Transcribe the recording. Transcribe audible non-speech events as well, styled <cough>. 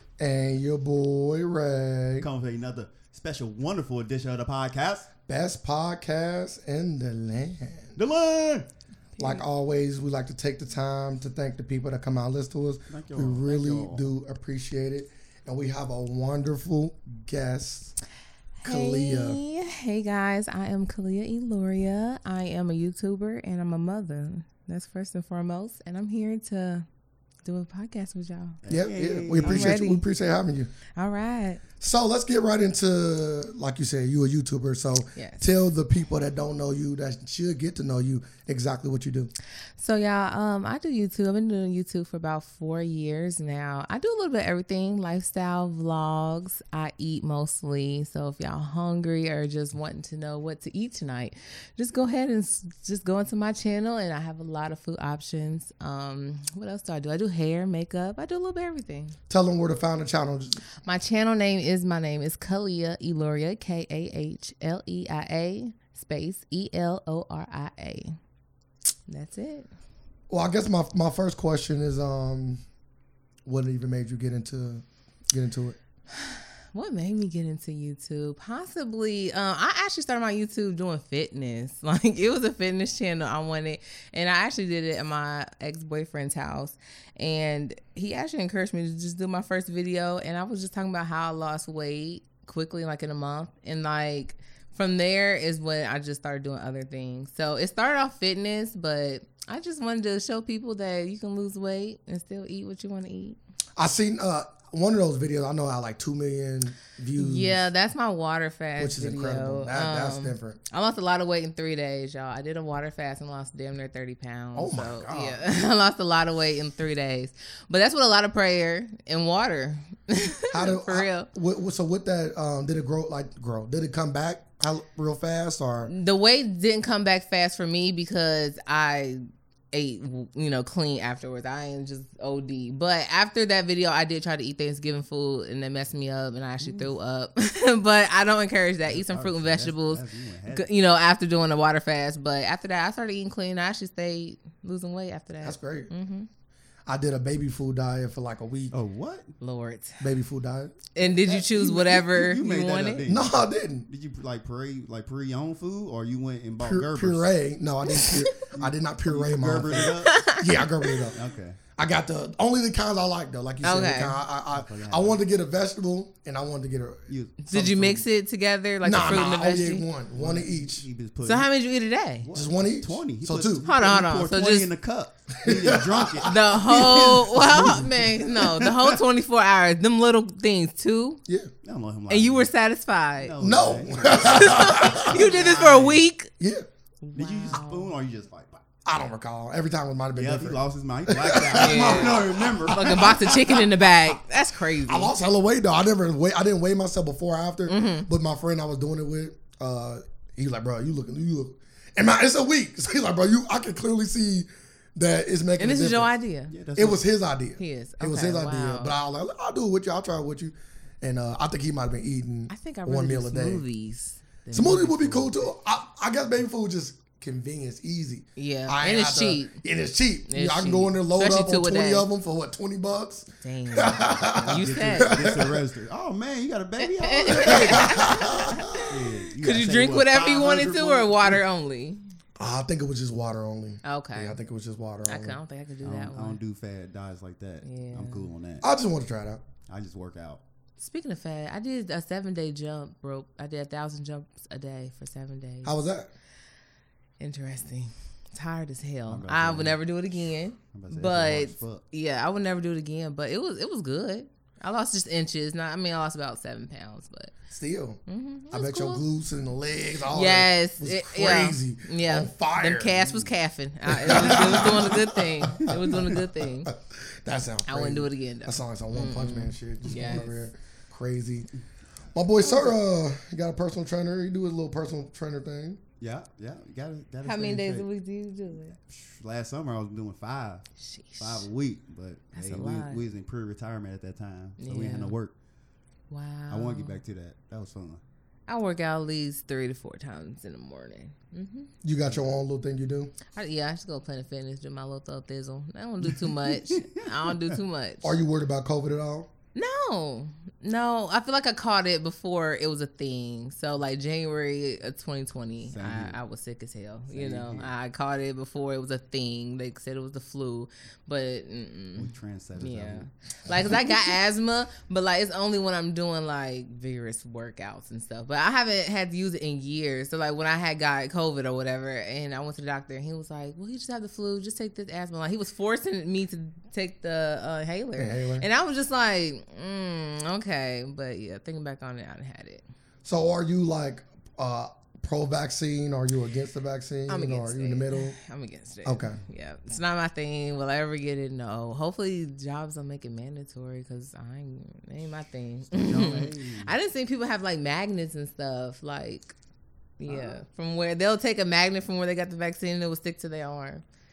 And your boy Ray. Coming for another special, wonderful edition of the podcast. Best podcast in the land. The Line. Like always, we like to take the time to thank the people that come out and listen to us. Thank y'all. we Thank really y'all. do appreciate it. And we have a wonderful guest, Kalia. Hey, hey guys, I am Kalia Eloria. I am a YouTuber and I'm a mother. That's first and foremost. And I'm here to do a podcast with y'all. Yep, yeah, we appreciate you. ready. We appreciate having you. All right. So let's get right into, like you said, you a YouTuber. So Yes. tell the people that don't know you, that should get to know you, exactly what you do. So y'all, um, I do YouTube. I've been doing YouTube for about four years now. I do a little bit of everything: lifestyle vlogs. I eat mostly. So if y'all hungry or just wanting to know what to eat tonight, just go ahead and s- just go into my channel, and I have a lot of food options. Um, what else do I do? I do hair, makeup. I do a little bit of everything. Tell them where to find the channel. My channel name is my name is Kalia Eloria, K A H L E I A space E L O R I A. That's it. Well, I guess my my first question is, um, what even made you get into get into it? What made me get into YouTube? Possibly, um, I actually started my YouTube doing fitness. <laughs> Like it was a fitness channel I wanted, and I actually did it at my ex boyfriend's house, and he actually encouraged me to just do my first video, and I was just talking about how I lost weight quickly, like in a month, and like from there is when I just started doing other things. So it started off fitness, but I just wanted to show people that you can lose weight and still eat what you want to eat. I seen uh one of those videos. I know I like two million views. Yeah, that's my water fast. Mm. which is video. incredible. That, that's Um, <laughs> different. I lost a lot of weight in three days, y'all. I did a water fast and lost damn near 30 pounds. Oh my so, God. Yeah, <laughs> I lost a lot of weight in three days. But that's with a lot of prayer and water. <laughs> How do For I- real. what- what- so with that, um, did it grow like grow? Did it come back how, real fast or? The weight didn't come back fast for me because I ate, you know, clean afterwards. I ain't just OD. But after that video, I did try to eat Thanksgiving food and it messed me up and I Mm. actually threw up. <laughs> but I don't encourage that. Eat some Oh, fruit and vegetables. g- you know, after doing the water fast. But after that, I started eating clean. I actually stayed losing weight after that. That's great. hmm I did a baby food diet for like a week. Oh, what? Lord. Baby food <laughs> diet? And did you That- <laughs> choose you- whatever you- you you, made that up, wanted? didn't No, I didn't. Did you like puree like puree your own food or you went and bought Pur- Gerber's? puree? No, I didn't. Pure, I did not puree You my. Gerbered own it food. up? Yeah, I gerbered it up. Okay. I got the only the kinds I like though. Like you said, the Okay. kind I, I, I, I wanted to get a vegetable and I wanted to get a You, <laughs> Did you mix it together like the nah fruit nah. and I the only ate veggies? one, one of each. he just put So how many did you eat today? Just one each. 20. He So put- two. he put- Hold on, he hold on. poured So 20 just- in the cup. He <laughs> just drunk it. <laughs> The whole well, <laughs> man, no, the whole twenty four hours. Them little things too, Yeah. I don't know him like and you that. were satisfied. No. <laughs> man. You did this for a week. yeah. Did you use a Wow. spoon or you just like? I don't recall. Every time it might have been Yeah, he different. lost his mind. He blacked out. <laughs> Yeah. <laughs> I don't remember. Like a box of chicken in the bag. That's crazy. I lost hella weight though. I never weigh. I didn't weigh myself before or after. Mm-hmm. But my friend I was doing it with, uh, he like, bro, you looking, you look, and my it's a week. <laughs> So he's like, bro, you, I can clearly see that it's making. and a this is your difference." idea. Yeah, that's It what- was his idea. His. It was Okay, his idea. wow. But I was like, I'll do it with you. I'll try it with you. And uh, I think he might have been eating I think I really one meal do a day. smoothies. than Smoothie would be cool too. I, I guess baby food just convenience, easy. Yeah, I and ain't it's have to- cheap. and it's cheap. It's I can cheap. go in there, load Especially up two on a twenty day. of them for what twenty bucks. Dang. <laughs> you said. Gets <laughs> arrested. Oh man, you got a baby. out? Yeah, Could gotta you say, drink what, whatever you 500 wanted to or water only? I think it was just water only. Okay. Yeah, I think it was just water I, only. could, I don't think I could do I that don't, I one. don't do fad diets like that. Yeah. I'm cool on that. I just want to try it out. I just work out. Speaking of fat, I did a seven day jump rope. I did a thousand jumps a day for seven days. How was that? Interesting. Tired as I'm hell. about to I say- would never do it again. I'm about to say, But that's hard as fuck. yeah, I would never do it again. But it was it was good. I lost just inches. Not I mean I lost about seven pounds, but Still, mhm, it I was bet your cool. glutes and the legs, Oh, all Yes, that was it- yeah, crazy. yeah. on fire. Them calves was caffing. I, it, was, it was doing a good thing. It was doing a good thing. That sounds. I wouldn't do it again That though. sounds like some One Punch Man shit. Just Mm-hmm. Yes. going over here, crazy. My boy Sir, uh, he got a personal trainer. He do his little personal trainer thing. Yeah, yeah. You gotta, gotta How stay many in days shape. a week do you do it? Last summer I was doing five, Sheesh. five a week. But That's hey, a we, lot. we was in pre-retirement at that time, so we Yeah. Uh-huh. had no work. Wow. I want to get back to that. That was fun. I work out at least three to four times in the morning. hmm You got your own little thing you do. I, yeah, I just go Planet Fitness, do my little throw thizzle. I don't do <laughs> too much. I don't do too much. Are you worried about COVID at all? No, no. I feel like I caught it before it was a thing. So like January of 2020, Same here. I, I was sick as hell. you Same know, here. I caught it before it was a thing. They said it was the flu, but mm-mm. We transcended. yeah, <laughs> like 'cause <laughs> I got asthma, but like it's only when I'm doing like vigorous workouts and stuff. But I haven't had to use it in years. So like when I had got COVID or whatever, and I went to the doctor, and he was like, "Well, you just have the flu. Just take this asthma." Like he was forcing me to take the uh, inhaler. Inhaler. And I was just like, mm, okay, but yeah, thinking back on it, I done had it. So are you like uh, pro vaccine? Are you against the vaccine? I'm against or are you in the it. middle? I'm against it. Okay. Yeah, it's not my thing. Will I ever get it? No. Hopefully, jobs don't make it mandatory because I ain't, it ain't my thing. <laughs> I didn't see people have like magnets and stuff. Like, yeah, Uh-huh. from where they'll take a magnet from where they got the vaccine and it will stick to their <laughs> arm.